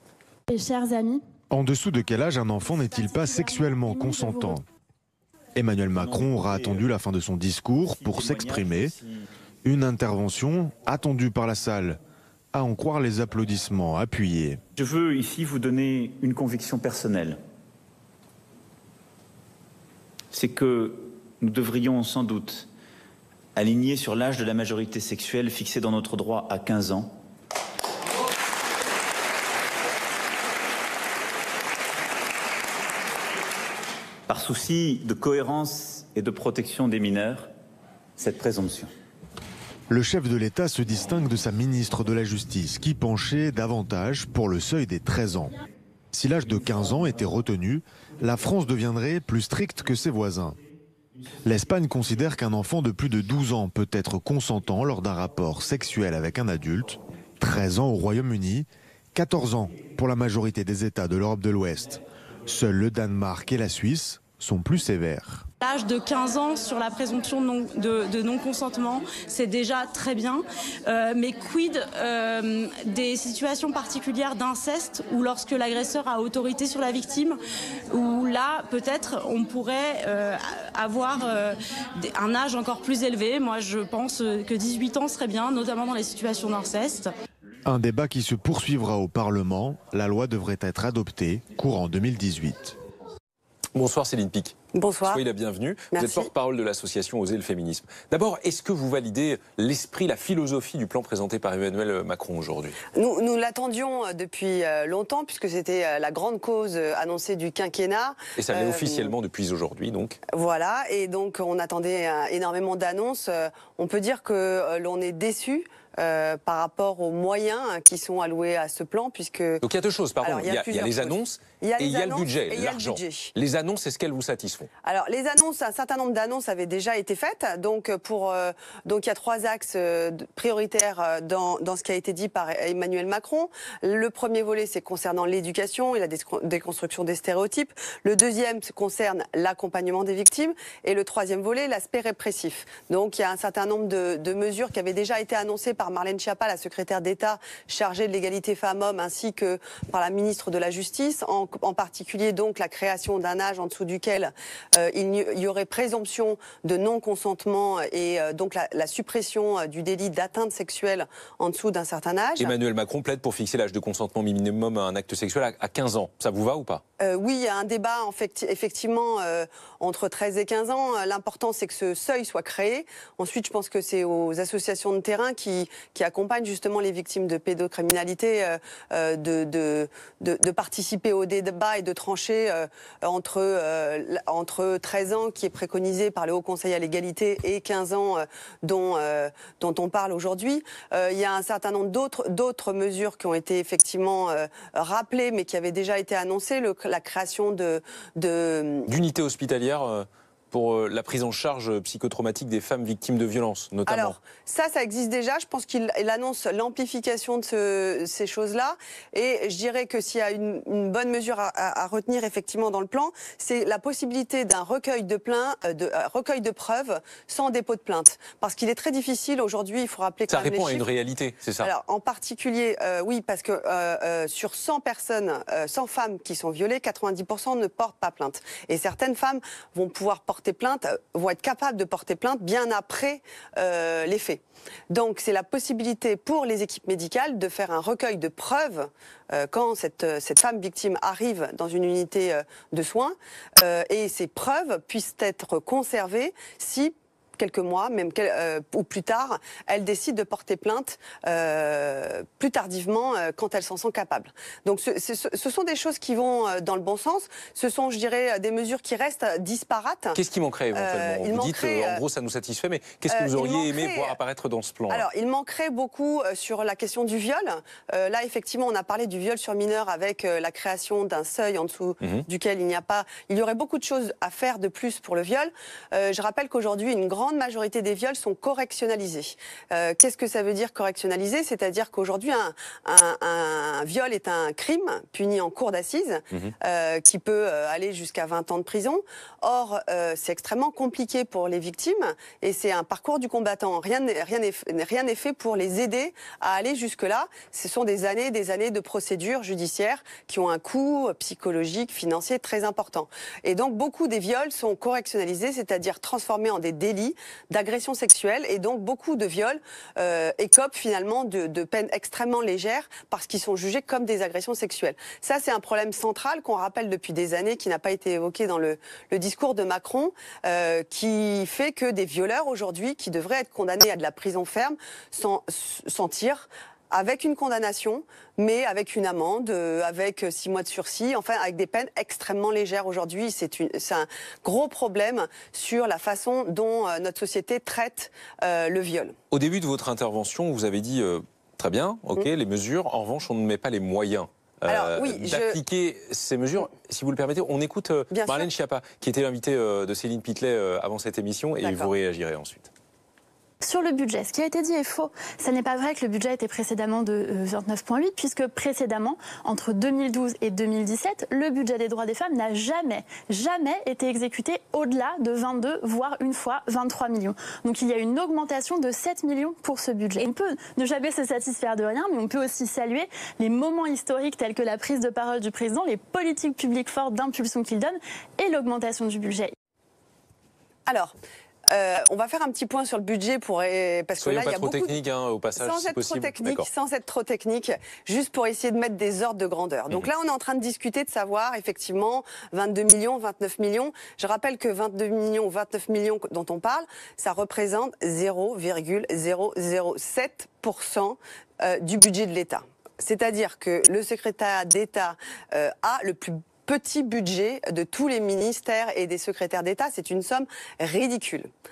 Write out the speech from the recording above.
chers amis, en dessous de quel âge un enfant n'est-il pas sexuellement consentant? Emmanuel Macron aura attendu la fin de son discours pour s'exprimer. Une intervention attendue par la salle à en croire les applaudissements appuyés. Je veux ici vous donner une conviction personnelle. C'est que nous devrions sans doute aligner sur l'âge de la majorité sexuelle fixé dans notre droit à 15 ans. Par souci de cohérence et de protection des mineurs, cette présomption. Le chef de l'État se distingue de sa ministre de la Justice, qui penchait davantage pour le seuil des 13 ans. Si l'âge de 15 ans était retenu, la France deviendrait plus stricte que ses voisins. L'Espagne considère qu'un enfant de plus de 12 ans peut être consentant lors d'un rapport sexuel avec un adulte, 13 ans au Royaume-Uni, 14 ans pour la majorité des États de l'Europe de l'Ouest. Seuls le Danemark et la Suisse sont plus sévères. L'âge de 15 ans sur la présomption de non-consentement, c'est déjà très bien. Euh, mais quid euh, des situations particulières d'inceste ou lorsque l'agresseur a autorité sur la victime, où là, peut-être, on pourrait euh, avoir un âge encore plus élevé. Moi, je pense que 18 ans serait bien, notamment dans les situations d'inceste. Un débat qui se poursuivra au Parlement. La loi devrait être adoptée courant 2018. Bonsoir Céline Pic. Bonsoir. Soyez la bienvenue. Vous êtes porte-parole de l'association Oser le féminisme. D'abord, est-ce que vous validez l'esprit, la philosophie du plan présenté par Emmanuel Macron aujourd'hui? Nous, nous l'attendions euh, depuis euh, longtemps, puisque c'était euh, la grande cause annoncée du quinquennat. Et ça l'est officiellement depuis aujourd'hui, donc Voilà, et donc on attendait énormément d'annonces. On peut dire que l'on est déçu euh, par rapport aux moyens qui sont alloués à ce plan, puisque... Donc il y a deux choses, pardon. il, y a, les annonces et il y a le budget, l'argent. Les annonces, est-ce qu'elles vous satisfont? Alors les annonces, un certain nombre d'annonces avaient déjà été faites. Donc pour euh, donc il y a trois axes euh, prioritaires dans, dans ce qui a été dit par Emmanuel Macron. Le premier volet, c'est concernant l'éducation et la déconstruction des stéréotypes. Le deuxième concerne l'accompagnement des victimes. Et le troisième volet, l'aspect répressif. Donc il y a un certain nombre de, de mesures qui avaient déjà été annoncées par Marlène Schiappa, la secrétaire d'État chargée de l'égalité femmes-hommes, ainsi que par la ministre de la Justice, en, particulier donc la création d'un âge en dessous duquel euh, il y aurait présomption de non-consentement et euh, donc la, suppression euh, du délit d'atteinte sexuelle en dessous d'un certain âge. Emmanuel Macron plaide pour fixer l'âge de consentement minimum à un acte sexuel à 15 ans. Ça vous va ou pas? Oui, il y a un débat en fait, effectivement entre 13 et 15 ans. L'important, c'est que ce seuil soit créé. Ensuite, je pense que c'est aux associations de terrain qui, qui accompagne justement les victimes de pédocriminalité euh, euh, de, de, de, participer au débat et de trancher euh, entre, entre 13 ans qui est préconisé par le Haut Conseil à l'égalité et 15 ans dont, dont on parle aujourd'hui. il y a un certain nombre d'autres mesures qui ont été effectivement rappelées mais qui avaient déjà été annoncées. La création de... D'unités hospitalières pour euh, la prise en charge psychotraumatique des femmes victimes de violences, notamment Alors, ça, ça existe déjà. Je pense qu'il annonce l'amplification de ces choses-là. Et je dirais que s'il y a une, bonne mesure à, retenir effectivement dans le plan, c'est la possibilité d'un recueil de plaintes, euh, de euh, recueil de preuves sans dépôt de plainte. Parce qu'il est très difficile aujourd'hui, il faut rappeler que ça répond à une réalité, c'est ça Alors, en particulier, oui, parce que sur 100 personnes, 100 femmes qui sont violées, 90% ne portent pas plainte. Et certaines femmes vont pouvoir porter porter plainte, euh, vont être capables de porter plainte bien après euh, les faits. Donc c'est la possibilité pour les équipes médicales de faire un recueil de preuves euh, quand cette, cette, femme victime arrive dans une unité de soins et ces preuves puissent être conservées si quelques mois, même euh, ou plus tard, elle décide de porter plainte euh, plus tardivement euh, quand elle s'en sent capable. Donc ce, ce, sont des choses qui vont dans le bon sens. Ce sont, je dirais, des mesures qui restent disparates. Qu'est-ce qui manquerait éventuellement? Vous dites, en gros, ça nous satisfait, mais qu'est-ce que vous auriez aimé voir apparaître dans ce plan Alors, il manquerait beaucoup sur la question du viol. là, effectivement, on a parlé du viol sur mineur avec la création d'un seuil en dessous mhm. duquel il n'y a pas. Il y aurait beaucoup de choses à faire de plus pour le viol. je rappelle qu'aujourd'hui, une grande grande majorité des viols sont correctionnalisés. Euh, Qu'est-ce que ça veut dire correctionnalisé C'est-à-dire qu'aujourd'hui, un, un, un, viol est un crime puni en cour d'assises Mhm. euh, qui peut euh, aller jusqu'à 20 ans de prison. Or, euh, c'est extrêmement compliqué pour les victimes et c'est un parcours du combattant. Rien n'est rien rien n'est fait pour les aider à aller jusque-là. Ce sont des années, des années de procédures judiciaires qui ont un coût psychologique, financier très important. Et donc, beaucoup des viols sont correctionnalisés, c'est-à-dire transformés en des délits d'agression sexuelle. Et donc, beaucoup de viols euh, écopent finalement de, peines extrêmement légères parce qu'ils sont jugés comme des agressions sexuelles. Ça, c'est un problème central qu'on rappelle depuis des années, qui n'a pas été évoqué dans le, discours de Macron, euh, qui fait que des violeurs aujourd'hui, qui devraient être condamnés à de la prison ferme, s'en tirent avec une condamnation, mais avec une amende, euh, avec six mois de sursis, enfin avec des peines extrêmement légères aujourd'hui. C'est un gros problème sur la façon dont euh, notre société traite euh, le viol. Au début de votre intervention, vous avez dit euh, très bien, ok, les mesures. En revanche, on ne met pas les moyens. euh, Mm. Oui, je- d'appliquer ces mesures. Si vous le permettez, on écoute euh. Marlène Schiappa, qui était l'invitée euh, de Céline Pitlet euh, avant cette émission, et vous réagirez ensuite. Sur le budget, ce qui a été dit est faux. Ça n'est pas vrai que le budget était précédemment de euh, 29,8, puisque précédemment, entre 2012 et 2017, le budget des droits des femmes n'a jamais, jamais été exécuté au-delà de 22, voire une fois 23 millions. Donc il y a une augmentation de 7 millions pour ce budget. On peut ne jamais se satisfaire de rien, mais on peut aussi saluer les moments historiques tels que la prise de parole du président, les politiques publiques fortes d'impulsion qu'il donne et l'augmentation du budget. Alors, euh, on va faire un petit point sur le budget pour euh, parce que là il y a trop beaucoup de- techniques hein, au passage, sans si être possible. trop technique, sans être trop technique, juste pour essayer de mettre des ordres de grandeur. Mhm. Donc là, on est en train de discuter de savoir effectivement 22 millions, 29 millions. Je rappelle que 22 millions ou 29 millions dont on parle, ça représente 0,007% euh, du budget de l'État. C'est-à-dire que le secrétaire d'État euh, a le plus petit budget de tous les ministères et des secrétaires d'État. C'est une somme ridicule.